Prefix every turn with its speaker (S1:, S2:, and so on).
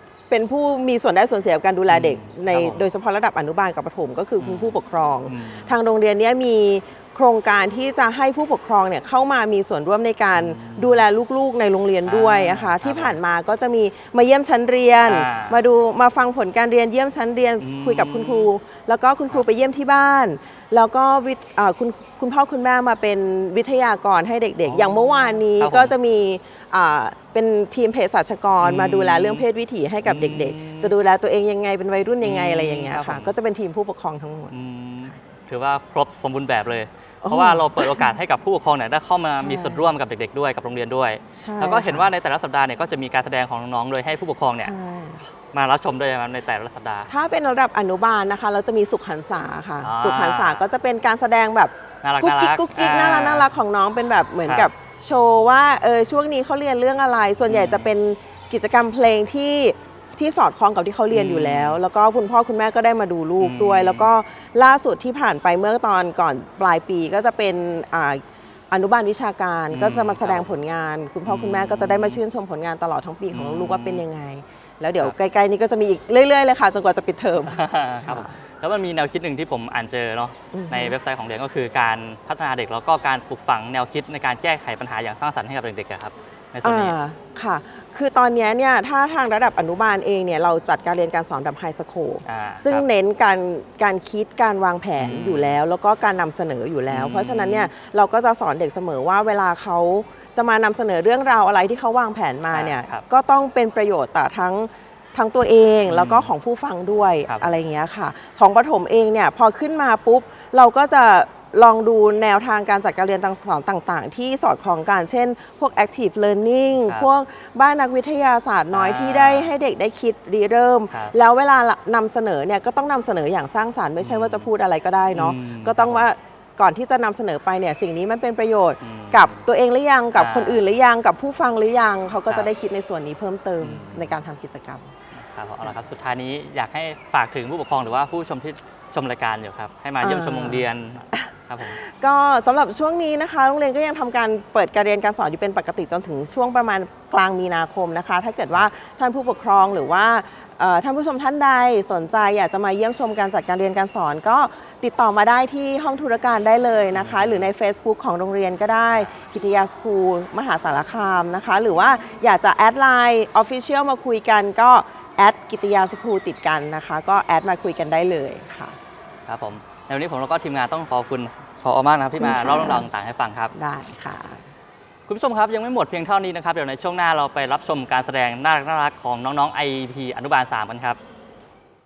S1: เป็นผู้มีส่วนได้ส่วนเสียกับการดูแลเด็ก
S2: อืม
S1: ใน
S2: ครับผม
S1: โดยเฉพาะระดับอนุบาลกับประถมก็คือคุณ
S2: อืม
S1: ผู้ปกครอง
S2: อืม
S1: ทางโรงเรียนเนี้ยมีโครงการที่จะให้ผู้ปกครองเนี่ยเข้ามามีส่วนร่วมในการ
S2: อืม
S1: ดูแลลูกๆในโรงเรียนด้วยนะคะ
S2: อ่า
S1: ที่ผ่านมาก็จะมีมาเยี่ยมชั้นเรียน
S2: อ่า
S1: มาดูมาฟังผลการเรียนเยี่ยมชั้นเรียน
S2: อืม
S1: คุยกับคุณครู แล้วก็คุณครูไปเยี่ยมที่บ้าน แล้วก็วิทย์อ่าคุณคุณพ่อคุณแม่มาเป็นวิทยากรให้เด็ก
S2: อ๋อ
S1: ๆอย่างเมื่อวานนี้
S2: ครับผม
S1: ก็จะมีอ่าเป็นทีมเภสัชกร
S2: อืม
S1: มาดูแลเรื่องเพศวิถีให้กับเด็ก
S2: อืม
S1: ๆจะดูแลตัวเองยังไงเป็นวัยรุ่นยังไง
S2: อืม
S1: อะไรอย่างเงี้ย
S2: ครับ
S1: ค่ะ
S2: ผม
S1: ก็จะเป็นทีมผู้ปกครองทั้งหมด
S2: อืมถือว่าครบสมบูรณ์แบบเลย
S1: โอ้
S2: เพราะว่าเราเปิดโอกาสให้กับผู้ปกครองเนี่ยได้เข้ามา
S1: ใช่
S2: มีส่วนร่วมกับเด็กๆด้วยกับโรงเรียนด้วย
S1: ใช่
S2: แล้วก็เห็น
S1: ค่ะ
S2: ว่าในแต่ละสัปดาห์เนี่ยก็จะมีการแสดงของน้องๆโดยให้ผู้ปกครองเนี่ย
S1: ใช่
S2: มารับชมด้วยนะครับในแต่ละสัปดาห์
S1: ถ้าเป็นระดับอนุบาลนะคะ เราจะมีสุขหันษาค่ะ
S2: อ่า
S1: สุขหันษาก็จะเป็นการแสดงแบบ
S2: น่ารัก
S1: กุ๊ก
S2: น่า
S1: กิ๊ก
S2: รัก
S1: กุ๊กกิ๊ก
S2: อ่
S1: น่ารักน่ารักของน้องเป็นแบบเหมือน
S2: ครับ
S1: กับโชว์ว่าเออช่วงนี้เขาเรียนเรื่องอะไร ส่วนใหญ่
S2: อืม
S1: จะเป็นกิจกรรมเพลงที่ ที่สอดคล้องกับที่เขาเรียนอยู่แล้ว แล้วก็คุณพ่อคุณแม่ก็ได้มาดูลูก
S2: อืม
S1: ด้วย แล้วก็ล่าสุดที่ผ่านไปเมื่อตอนก่อนปลายปีก็จะเป็นอ่าอนุบาลวิชาการ
S2: อืม
S1: ก็จะมาแสดง
S2: ครับ
S1: ผลงาน คุณพ่อ
S2: อืม
S1: คุณแม่ก็จะได้มาชื่นชมผลงานตลอดทั้งปีของ
S2: อืม
S1: ลูกว่าเป็นยังไง แล้วเดี๋ยว
S2: ครับ
S1: ใกล้ๆนี้ก็จะมีอีกเรื่อยๆเลยค่ะจนกว่าจะปิดเทอม
S2: ครับผมแล้วมันมีแนวคิดหนึ่งที่ผมอ่านเจอเนาะ
S1: อือฮึ
S2: ในเว็บไซต์ของเรียนก็คือการพัฒนาเด็กแล้วก็การปลูกฝังแนวคิดในการแก้ไขปัญหาอย่างสร้างสรรค์ให้กับเด็กๆอะครับ ในส่วนนี้
S1: อ่าค่ะ คือตอนเนี้ยเนี่ยถ้าทางระดับอนุบาลเองเนี่ยเราจัดการเรียนการสอนแบบไฮสคูล
S2: อ่า
S1: ซึ่ง
S2: ครับ
S1: เน้นการการคิดการวางแผน
S2: อืม
S1: อยู่แล้ว แล้วก็การนำเสนออยู่แล้ว
S2: อืม
S1: เพราะฉะนั้นเนี่ยเราก็จะสอนเด็กเสมอว่าเวลาเขาจะมานำเสนอเรื่องราวอะไรที่เขาวางแผนมาเนี่ย
S2: ครับ
S1: ก็ต้องเป็นประโยชน์ต่อทั้งทั้งตัวเอง
S2: อืม
S1: แล้วก็ของผู้ฟังด้วย
S2: ครับ
S1: อะไรอย่างเงี้ยค่ะสองประถมเองเนี่ยพอขึ้นมาปุ๊บเราก็จะ ลองดูแนวทางการจัดการเรียนการสอนต่างๆ ที่สอดคล้องกันเช่น พวก active learning
S2: ครับ
S1: พวกบ้านนักวิทยาศาสตร์น้อย
S2: อ่า
S1: ที่ได้ให้เด็กได้คิดรีเริ่ม
S2: ครับ
S1: แล้วเวลานำเสนอเนี่ยก็ต้องนำเสนออย่างสร้างสารรค์ไม่ใช่ว่าจะพูดอะไรก็ได้เนาะ
S2: อืม
S1: ก็ต้อง
S2: ครับ
S1: ว่าก่อนที่จะนำเสนอไปเนี่ยสิ่งนี้มันเป็นประโยชน์
S2: อืม
S1: กับตัวเองหรือยังกับ
S2: อ่า
S1: คนอื่นหรือยังกับผู้ฟังหรือยังเขาก็
S2: ครั
S1: จะ
S2: บ
S1: ได้คิดในส่วนนี้เพิ่มเติม
S2: อืม
S1: ในการทำกิจกรรม
S2: ครับผมเอาละครับสุดท้ายนี้อยากให้ฝากถึงผู้ปกครองหรือว่าผู้ชมที่ชมรายการอยู่ครับ ให้มาเยี่ยมชม
S1: อ่า
S2: โรงเรียน ครับผม
S1: ก็สำหรับช่วงนี้นะคะ โรงเรียนก็ยังทำการเปิดการเรียนการสอนอยู่เป็นปกติจนถึงช่วงประมาณกลางมีนาคมนะคะ ถ้าเกิดว่าท่านผู้ปกครองหรือว่าเอ่อท่านผู้ชมท่านใดสนใจอยากจะมาเยี่ยมชมการจัดการเรียนการสอน ก็ติดต่อมาได้ที่ห้องธุรการได้เลยนะคะ หรือใน Facebook ของโรงเรียนก็ได้กิตยาสคูลมหาสารคามนะคะ หรือว่าอยากจะแอดไลน์ออฟฟิเชียลมาคุยกันก็แอดกิตยาสคูลติดกันนะคะ ก็แอดมาคุยกันได้เลยค่ะ
S2: ครับผม ในวันนี้ผมแล้วก็ทีมงานต้องขอบคุณพอมากนะครับที่มา
S1: ขอบคุณค่ะ
S2: เล่าเรื่องราวต่างๆให้ฟังครับ
S1: ได้ค่ะ
S2: คุณผู้ชมครับยังไม่หมดเพียงเท่านี้นะครับ เดี๋ยวในช่วงหน้าเราไปรับชมการแสดงน่ารักน่ารักของน้องๆ IEP อนุบาล3กันครับ